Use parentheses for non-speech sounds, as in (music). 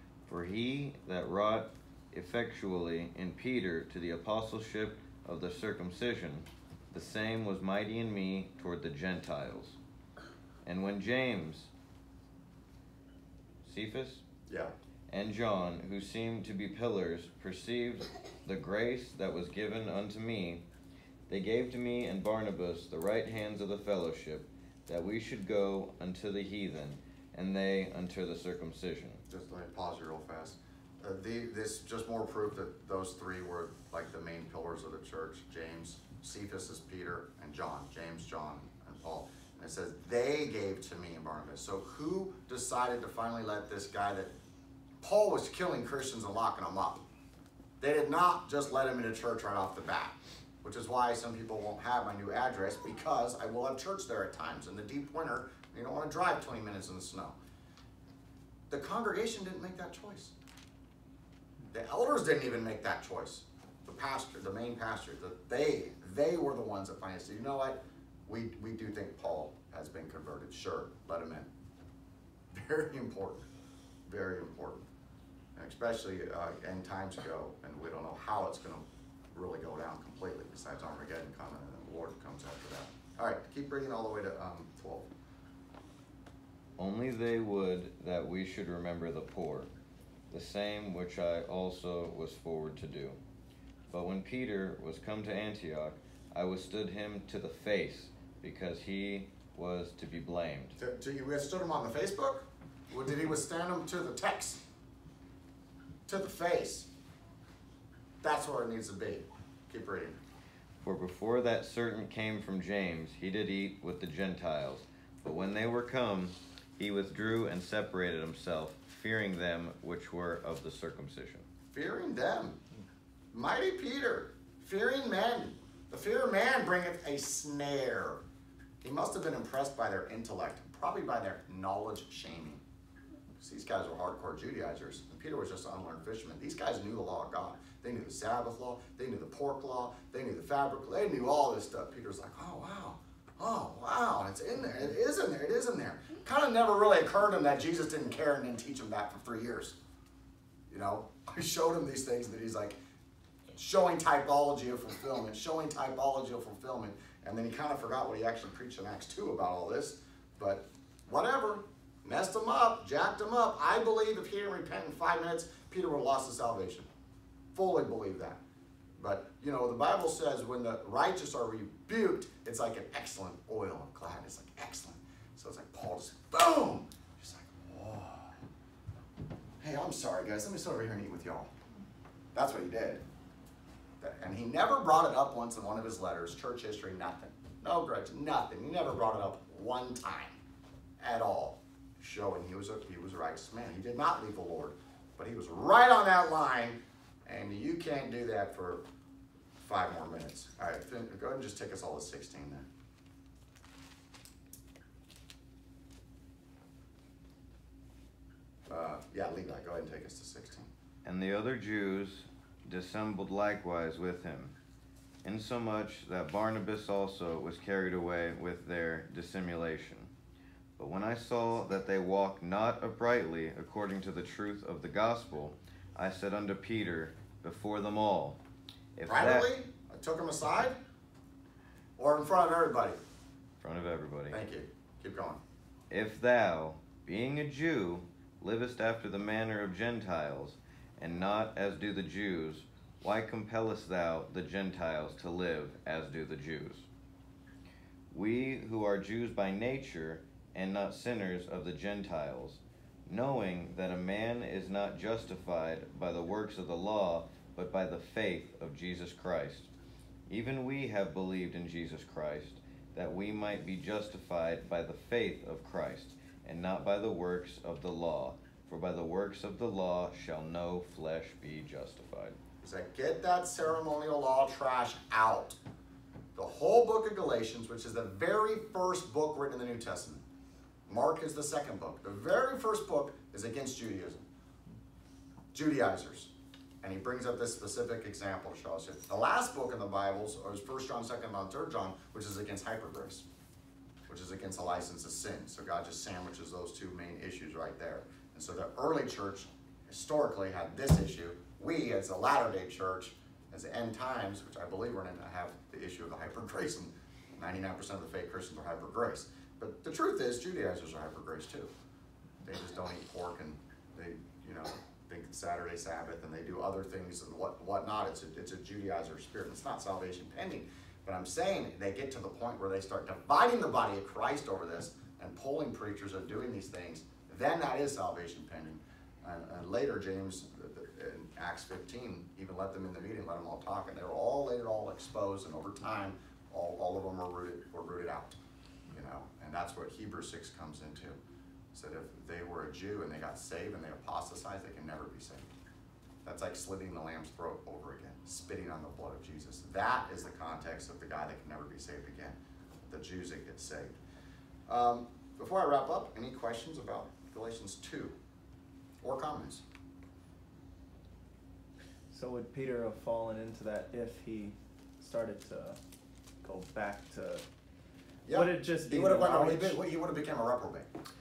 For he that wrought effectually in Peter to the apostleship of the circumcision, the same was mighty in me toward the Gentiles. And when James, Cephas, yeah, and John, who seemed to be pillars, perceived the grace that was given unto me, they gave to me and Barnabas the right hands of the fellowship, that we should go unto the heathen, and they unto the circumcision. Just let me pause you real fast. Uh, the, this just more proof that those three were like the main pillars of the church. James, Cephas is Peter, and John. James, John, and Paul. And it says they gave to me and Barnabas. So who decided to finally let this guy that Paul was killing Christians and locking them up? They did not just let him into church right off the bat which is why some people won't have my new address because I will have church there at times. In the deep winter, you don't want to drive 20 minutes in the snow. The congregation didn't make that choice. The elders didn't even make that choice. The pastor, the main pastor, that they they were the ones that finally said, you know what, we we do think Paul has been converted. Sure, let him in. (laughs) Very important, very important, and especially uh, end times go, and we don't know how it's going to really go down completely, besides Armageddon coming, and then the Lord comes after that. All right, keep reading all the way to um, 12. Only they would that we should remember the poor, the same which I also was forward to do. But when Peter was come to Antioch, I withstood him to the face, because he was to be blamed. To, to you withstood him on the Facebook? Or did he withstand him to the text? To the face. That's where it needs to be. Keep reading. For before that certain came from James, he did eat with the Gentiles. But when they were come, he withdrew and separated himself, fearing them which were of the circumcision. Fearing them. Mighty Peter, fearing men. The fear of man bringeth a snare. He must have been impressed by their intellect, probably by their knowledge shaming. These guys were hardcore Judaizers. And Peter was just an unlearned fisherman. These guys knew the law of God. They knew the Sabbath law. They knew the pork law. They knew the fabric. They knew all this stuff. Peter's like, oh, wow. Oh, wow. It's in there. It is in there. It is in there. Kind of never really occurred to him that Jesus didn't care and didn't teach him that for three years. You know, (laughs) I showed him these things that he's like showing typology of fulfillment, showing typology of fulfillment, and then he kind of forgot what he actually preached in Acts 2 about all this. But whatever, messed him up, jacked him up. I believe if he didn't repent in five minutes, Peter would have lost his salvation. Fully believe that. But, you know, the Bible says when the righteous are rebuked, it's like an excellent oil of gladness, like excellent. So it's like Paul just, boom! Just like, whoa. Hey, I'm sorry, guys. Let me sit over here and eat with y'all. That's what he did. And he never brought it up once in one of his letters, church history, nothing. No grudge, nothing. He never brought it up one time at all, showing he was a he was a righteous man. He did not leave the Lord, but he was right on that line, and you can't do that for five more minutes. All right, go ahead and just take us all to 16 then. Uh, yeah, Levi, go ahead and take us to 16. And the other Jews dissembled likewise with him, insomuch that Barnabas also was carried away with their dissimulation. But when I saw that they walked not uprightly according to the truth of the gospel, I said unto Peter before them all, If Privately? That, I took him aside? Or in front of everybody? In front of everybody. Thank you. Keep going. If thou, being a Jew, livest after the manner of Gentiles, and not as do the Jews, why compellest thou the Gentiles to live as do the Jews? We who are Jews by nature, and not sinners of the Gentiles, knowing that a man is not justified by the works of the law, but by the faith of Jesus Christ. Even we have believed in Jesus Christ, that we might be justified by the faith of Christ, and not by the works of the law. For by the works of the law shall no flesh be justified. Is that get that ceremonial law trash out. The whole book of Galatians, which is the very first book written in the New Testament. Mark is the second book. The very first book is against Judaism. Judaizers. And he brings up this specific example, shows you. The last book in the Bibles is 1 John, 2nd John, 3rd John, which is against hypergrace, which is against the license of sin. So God just sandwiches those two main issues right there. And so the early church historically had this issue. We, as the latter day church, as the end times, which I believe we're going to have the issue of the hyper grace, and 99% of the fake Christians are hyper grace. But the truth is, Judaizers are hyper grace too. They just don't eat pork and they, you know, think it's Saturday Sabbath and they do other things and what whatnot. It's a, it's a Judaizer spirit. It's not salvation pending. But I'm saying they get to the point where they start dividing the body of Christ over this and pulling preachers and doing these things then that is salvation pending. And, and later, James, in Acts 15, even let them in the meeting, let them all talk, and they were all later all exposed, and over time, all, all of them were rooted, were rooted out. You know, and that's what Hebrews 6 comes into. Said if they were a Jew and they got saved and they apostatized, they can never be saved. That's like slitting the lamb's throat over again, spitting on the blood of Jesus. That is the context of the guy that can never be saved again, the Jews that get saved. Um, before I wrap up, any questions about Galatians 2 or comments? So would Peter have fallen into that if he started to go back to? Yeah. Would it just be? He would have. He would have become a reprobate.